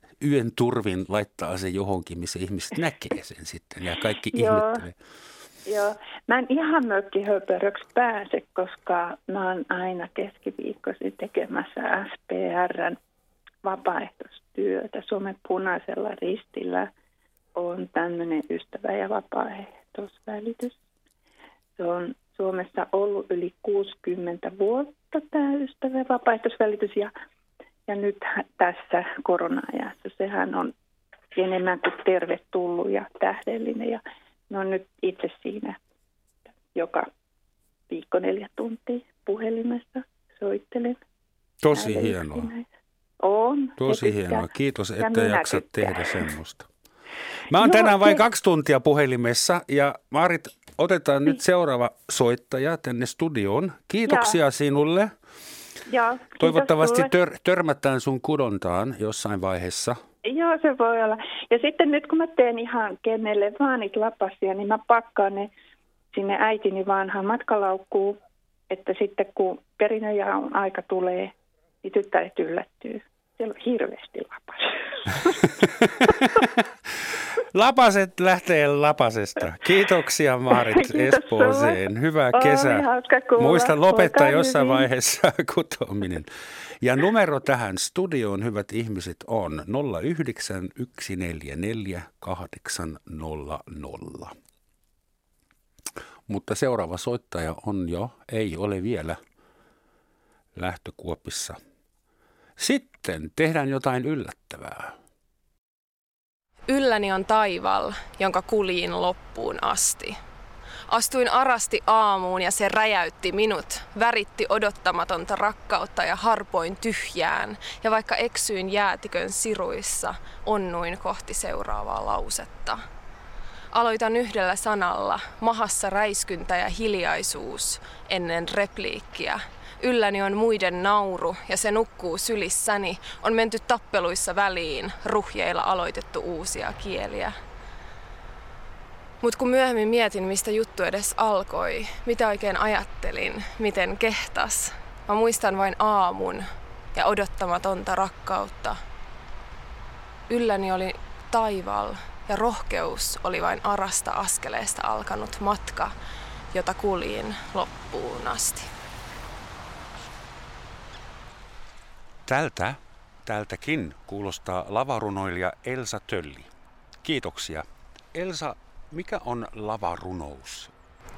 yön turvin laittaa se johonkin, missä ihmiset näkee sen sitten ja kaikki ihmettelee. Joo, mä en ihan mökkihöperöksi pääse, koska mä oon aina keskiviikkoisin tekemässä SPRn vapaaehtoistyötä. Suomen punaisella ristillä on tämmöinen ystävä- ja vapaaehtoisvälitys. Se on Suomessa ollut yli 60 vuotta tämä ystävä- ja vapaaehtoisvälitys ja ja nyt tässä korona-ajassa sehän on enemmän kuin tervetullut ja tähdellinen. Ja no nyt itse siinä joka viikko neljä tuntia puhelimessa soittelen. Tosi hienoa. On. Tosi hienoa. Kiitos, että jaksat tehdä semmoista. Mä oon tänään vain kaksi tuntia puhelimessa ja Marit, otetaan nyt niin. seuraava soittaja tänne studioon. Kiitoksia ja. sinulle. Joo, Toivottavasti tör, törmätään sun kudontaan jossain vaiheessa. Joo, se voi olla. Ja sitten nyt kun mä teen ihan kenelle vaan niitä lapasia, niin mä pakkaan ne sinne äitini vanhaan matkalaukkuun, että sitten kun perinnönjaon aika tulee, niin tyttäret yllättyy. Siellä on hirveästi lapasia. Lapaset lähtee lapasesta. Kiitoksia Marit Kiitos Espooseen. Hyvää kesää. Muista lopettaa Olkaa jossain hyvin. vaiheessa kutoaminen. Ja numero tähän studioon, hyvät ihmiset, on 09144 Mutta seuraava soittaja on jo, ei ole vielä lähtökuopissa. Sitten tehdään jotain yllättävää. Ylläni on taival, jonka kuljin loppuun asti. Astuin arasti aamuun ja se räjäytti minut, väritti odottamatonta rakkautta ja harpoin tyhjään. Ja vaikka eksyin jäätikön siruissa, onnuin kohti seuraavaa lausetta. Aloitan yhdellä sanalla, mahassa räiskyntä ja hiljaisuus ennen repliikkiä, Ylläni on muiden nauru ja se nukkuu sylissäni. On menty tappeluissa väliin, ruhjeilla aloitettu uusia kieliä. Mutta kun myöhemmin mietin, mistä juttu edes alkoi, mitä oikein ajattelin, miten kehtas, mä muistan vain aamun ja odottamatonta rakkautta. Ylläni oli taival ja rohkeus oli vain arasta askeleesta alkanut matka, jota kuljin loppuun asti. Tältä, tältäkin kuulostaa lavarunoilija Elsa Tölli. Kiitoksia Elsa, mikä on lavarunous?